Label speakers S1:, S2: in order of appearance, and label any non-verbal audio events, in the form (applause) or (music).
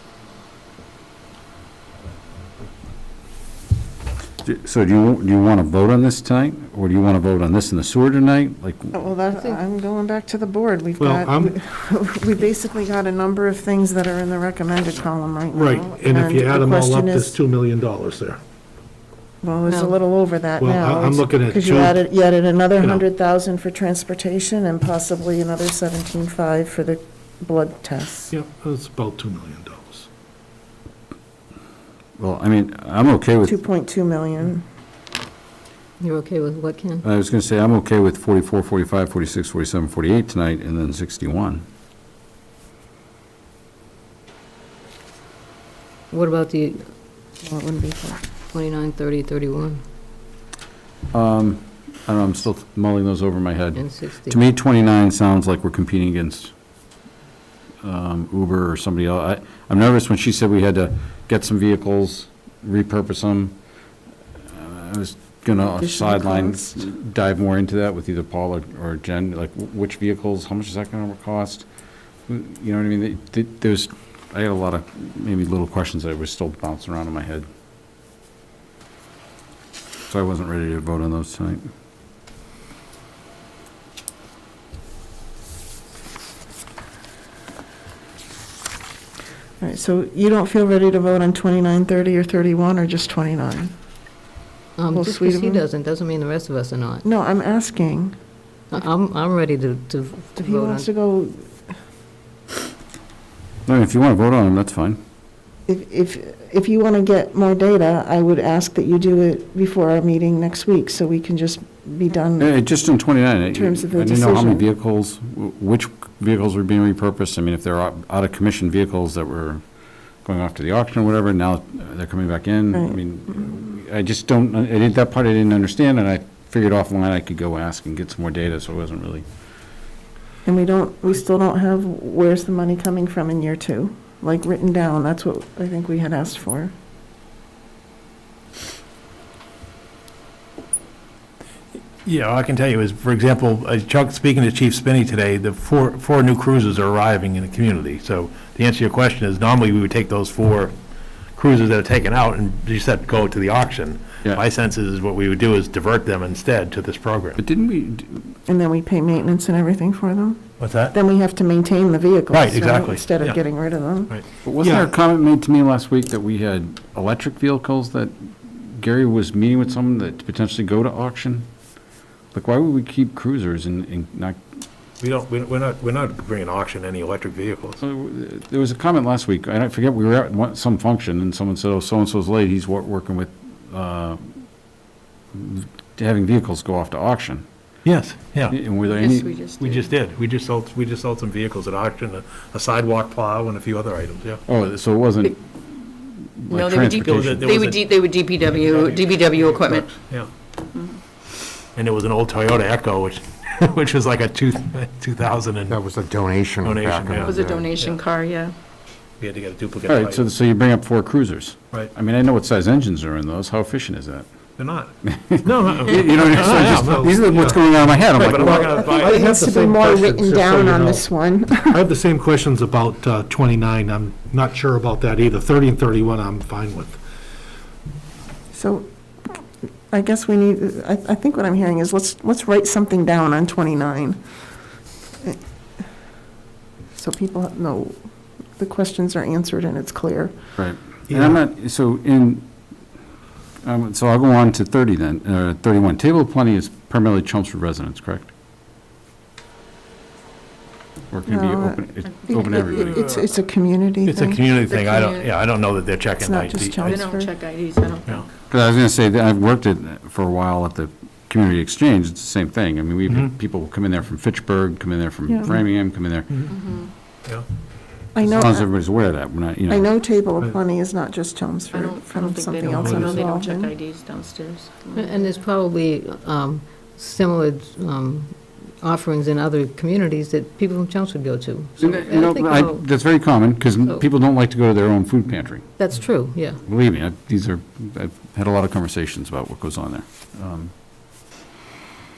S1: Do- So do you, do you want to vote on this tonight, or do you want to vote on this in the sewer tonight? Like,
S2: Oh, Well, that, I'm going back to the board. We've
S3: Well,
S2: got,
S3: I'm-
S2: (laughs) we basically got a number of things that are in the recommended column right now.
S3: Right, and if you
S2: the
S3: add them all up,
S2: question
S3: there's
S2: is-
S3: $2 million there.
S2: Well, it's a
S4: No.
S2: little over that now.
S3: Well, I- I'm
S2: It's-
S3: looking at
S2: Because you
S3: two-
S2: added, you added another
S3: you know.
S2: 100,000 for transportation and possibly another 17.5 for the blood tests.
S3: Yep, it's about $2 million.
S1: well, I mean, I'm okay with,
S2: 2.2 million.
S4: You're okay with what, Ken?
S1: I was going to say, I'm okay with 44, 45, 46, 47, 48 tonight, and then 61.
S4: What about the uh,
S2: Well, it wouldn't be for-
S4: 29, 30, 31,
S1: I don't know, I'm still mulling those over in my head.
S4: and 60?
S1: To me, 29 sounds like we're competing against um, Uber or somebody else. I, I'm nervous when she said we had to get some vehicles, repurpose them. Uh, I was going to
S2: Additional
S1: sideline,
S2: cost.
S1: dive more into that with either Paul or- or Jen, like wh- which vehicles, how much is that going to cost? You know what I mean? Th- th- There's, I had a lot of maybe little questions that were still bouncing around in my head. So I wasn't ready to vote on those tonight.
S2: All right, so you don't feel ready to vote on 29, 30, or 31, or just 29?
S4: Um,
S2: Well,
S4: Just
S2: sweet
S4: because
S2: of
S4: he
S2: him.
S4: doesn't, doesn't mean the rest of us are not.
S2: No, I'm asking.
S4: I- I'm, I'm ready to, to to
S2: If he
S4: vote
S2: wants to
S4: on.
S2: go,
S1: I mean, if you want to vote on them, that's fine.
S2: if, if if you want to get more data, I would ask that you do it before our meeting next week, so we can just be done.
S1: Eh, Just in 29, I I
S2: Hmm. terms of the
S1: didn't know how many
S2: decision.
S1: vehicles, wh- which vehicles were being repurposed. I mean, if they're out of commission vehicles that were going off to the auction or whatever, now uh, they're coming back in. I
S2: Right.
S1: mean, I just don't, I didn't, that part I didn't understand, and I figured offline I could go ask and get some more data, so it wasn't really.
S2: And we don't, we still don't have where's the money coming from in year two, like written down. That's what I think we had asked for.
S5: Yeah, all I can tell you is, for example, uh, Chuck, speaking to Chief Spinney today, the four, four new cruisers are arriving in the community. So the answer to your question is normally we would take those four cruisers that are taken out and you said go to the auction.
S1: Yeah.
S5: My sense is what we would do is divert them instead to this program.
S1: But didn't we, d-
S2: And then we pay maintenance and everything for them.
S5: What's that?
S2: Then we have to maintain the vehicles.
S5: Right, exactly.
S2: Instead of
S5: Yeah.
S2: getting rid of them.
S5: Right.
S1: but wasn't
S3: Yeah.
S1: there a comment made to me last week that we had electric vehicles that Gary was meeting with someone that potentially go to auction? Like, why would we keep cruisers and- and not
S5: We don't, we- we're not, we're not bringing auction any electric vehicles.
S1: So uh, there was a comment last week, and I forget, we were at one- some function, and someone said, oh, so-and-so's late, he's wor- working with, uh, having vehicles go off to auction.
S5: Yes, yeah.
S1: And were there
S4: Yes,
S1: any,
S4: we just
S5: We
S4: did.
S5: just did. We just sold, we just sold some vehicles at auction, a- a sidewalk plow and a few other items, yeah.
S1: oh, so it wasn't
S6: No,
S1: like
S6: they were deep-
S1: transportation?
S5: There was
S6: They were,
S5: a-
S6: D- they were DPW, DPW equipment.
S5: Yeah. Mm-hmm. And it was an old Toyota Echo, which, (laughs) which was like a two, 2000 and,
S7: That was a donation
S5: Donation,
S7: back in
S5: yeah.
S6: It
S7: the
S6: was a
S7: day.
S6: donation
S5: Yeah.
S6: car, yeah.
S5: we had to get a duplicate.
S1: All right, so,
S5: plate.
S1: so you bring up four cruisers.
S5: Right.
S1: I mean, I know what size engines are in those, how efficient is that?
S5: They're not. No, no.
S1: You
S5: (laughs)
S1: you know, what I'm saying?
S5: yeah,
S1: Just-
S5: no.
S1: these are what's going on in my head, I'm
S5: Right,
S1: like,
S5: but I'm
S1: well,
S5: not gonna buy
S3: I
S5: it.
S2: It
S3: have
S2: needs
S3: the
S2: to be
S3: same
S2: more
S3: questions,
S2: written
S3: just so
S2: down
S3: you
S2: on
S3: know.
S2: this one.
S3: I have the same questions about uh, 29, I'm not sure about that either. 30 and 31, I'm fine with.
S2: So I guess we need, I, I think what I'm hearing is let's, let's write something down on 29. So people know, the questions are answered and it's clear.
S1: Right. And I'm not, so in, um, so I'll go on to 30 then, uh, 31. Table of Plenty is primarily Chelmsford residents, correct? Or can it be
S2: No,
S1: open, it's
S2: It-
S1: open to
S2: it-
S1: everybody?
S2: It's, it's a community
S5: It's a
S2: thing.
S5: community thing. I don't,
S6: community.
S5: yeah, I don't know that they're checking.
S2: It's not
S5: IDs.
S2: just
S6: They
S2: Chelmsford.
S6: don't check IDs, I don't
S5: Yeah.
S6: think.
S1: Because I was going to say, that I've worked at, for a while at the Community Exchange, it's the same thing. I mean, we've had people come in there from Fitchburg, come in there from
S2: Yeah.
S1: Framingham, come in there.
S5: Yeah.
S2: I
S1: As
S2: know,
S1: long as everybody's aware of that, we're not, you know.
S2: I know Table of Plenty is not just Chelmsford.
S6: I don't, I
S2: from
S6: don't think they
S2: something
S6: don't,
S2: else
S6: I
S2: I'm
S6: know they don't
S2: involved
S6: check
S2: in.
S6: IDs downstairs.
S4: And there's probably um, similar um, offerings in other communities that people from Chelmsford go to. So
S1: You
S4: I
S1: know,
S4: think
S1: I-
S4: we'll-
S1: That's very common, because
S2: Oh.
S1: people don't like to go to their own food pantry.
S4: That's true, yeah.
S1: Believe me, I- these are, I've had a lot of conversations about what goes on there. Um,